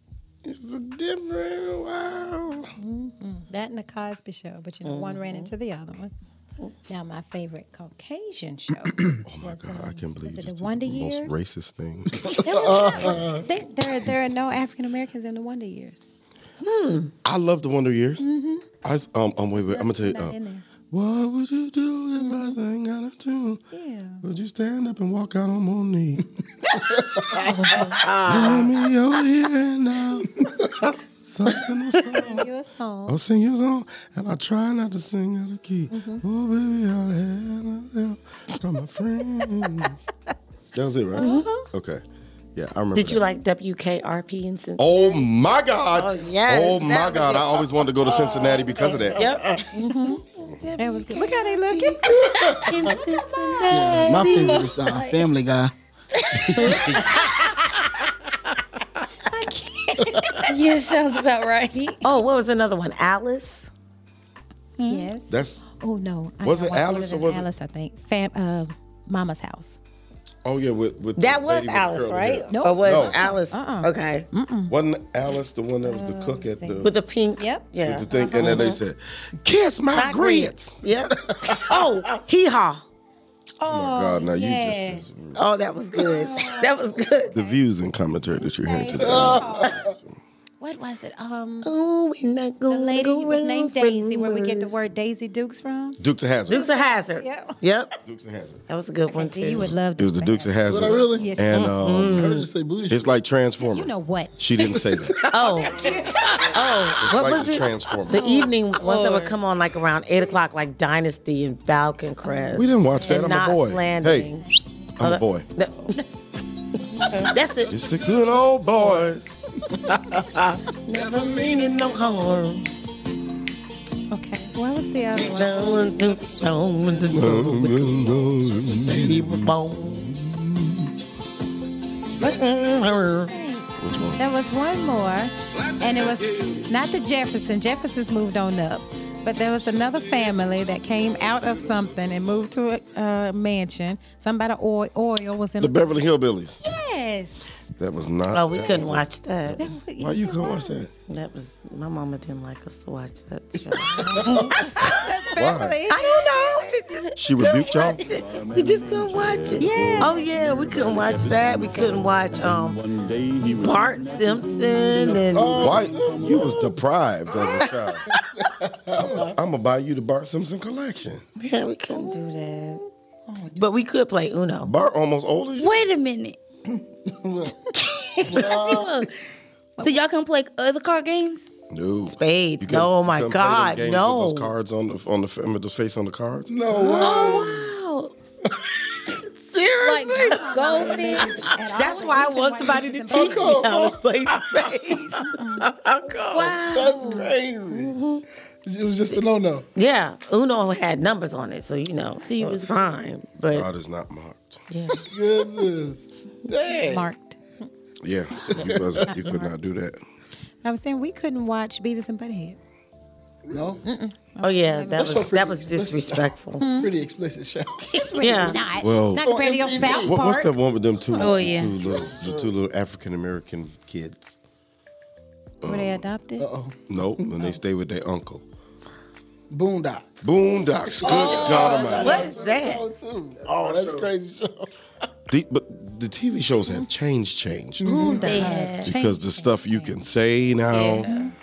It's a different world. Mm. That and the Cosby Show, but you know, one Mm-hmm. ran into the other one. Now, my favorite Caucasian show. oh my was, God, I can't believe was it you the did Wonder most Years? racist thing. There, was not- there- there, there are no African Americans in the Wonder Years. I love the Wonder Years. I was, um, um wait wait I'm gonna tell you. Mm-hmm. Not in Um, there. Mm-hmm. what would you do if I sang out of tune? Yeah. Would you stand up and walk out on one knee? Let me your ear now. Something or song. You a song. I'll sing your song, and I try not to sing out of key. Mm-hmm. Oh, baby, I had a help from my friends. that was it, right? Uh-huh. Okay. Yeah, I remember. Did you that. like WKRP in Cincinnati? Oh my God! Oh, yes, Oh that my was God! it. Oh, I always wanted to go to Cincinnati because of that. Yep. That was good. Look how they looking. in Cincinnati. My favorite is uh, Family Guy. Yeah, sounds about right. Mm-hmm. Oh, what was another one? Alice. yes. That's Oh no. I Was know it one older Alice or than was it- Alice? I think. Fam, uh, Mama's house. oh yeah with with That the was lady with the Alice, curly right? hair. No. Or Oh, was No. Alice? Uh-uh. Okay. Wasn't Alice the one that was the cook at the Oh, With the pink. Yep. Yeah. the thing? And then they said, "Kiss my, My grits." grits. Yep. oh, hee haw. Oh my God! Now you yes. just is- Oh, that was good. that was good. the views and commentary that you're hearing today. What was it? Um, Oh, we're not the going lady go was named round Daisy. Where we get the words. word Daisy Dukes from? Dukes of Hazard. Dukes of Hazard. Yeah. Yep. Dukes of Hazard. That was a good one too. You would love. It was the Dukes Dukes of of Hazard. But I really, Yes. And um, mm-hmm. I heard you say booty. it's like Transformer. you know what? She didn't say that. Oh, It's oh, what like was the it? Transformer. the evening ones that would Lord. come on like around eight o'clock, like Dynasty and Falcon Crest. we didn't watch that. and I'm a boy. Knots Landing. Hey, I'm a boy. The- That's it. Just the good old boys. Never meaning no harm. Okay. What was the other one? Down to- down to- Which he was born. one? There was one more, and it was not the Jefferson. Jefferson's moved on up, but there was another family that came out of something and moved to a uh, mansion. Somebody oil, oil was in The the Beverly Hillbillies. yes. That was not. Oh, we that couldn't was- watch that. That's what- Why you couldn't watch that? That was my mama didn't like us to watch that show. Why? I don't know. She just, She rebuked y'all. we just couldn't watch it. Yeah. Oh yeah, we couldn't watch that. We couldn't watch um One day he was Bart Simpson and Why? You was deprived as a child. I'm gonna buy you the Bart Simpson collection. yeah, we couldn't do that. But we could play Uno. Bart almost old as you. Wait a minute. so y'all can play other card games? No. Spades. You couldn't- No, oh you my couldn't play them God, games no. With those cards on the on the fa- with the face on the cards. Oh wow. Seriously. Like goldfish. That's why I want somebody to teach me how to play spades. wow. That's crazy. It was just a no no. Yeah, Uno had numbers on it, so you know He it was- was fine. But God is not mocked. yeah, Goodness. Dang. marked. Yeah, so you, was, you could not do that. I was saying we couldn't watch Beavis and Butthead. No. oh yeah, that That's so was that pretty. was disrespectful. Pretty explicit show. It's really Yeah. not. Well- not compared to your MTV. South What, what's Park. that one with them two? Oh, the yeah. two little, the two little African American kids. Were they adopted? Oh. Nope, and they stay with their uncle. Boondock. Boondocks. Good God Almighty. What is that? Oh, too. Oh, that's crazy show. The, but the TV shows have changed, changed They had. because the stuff you can say now.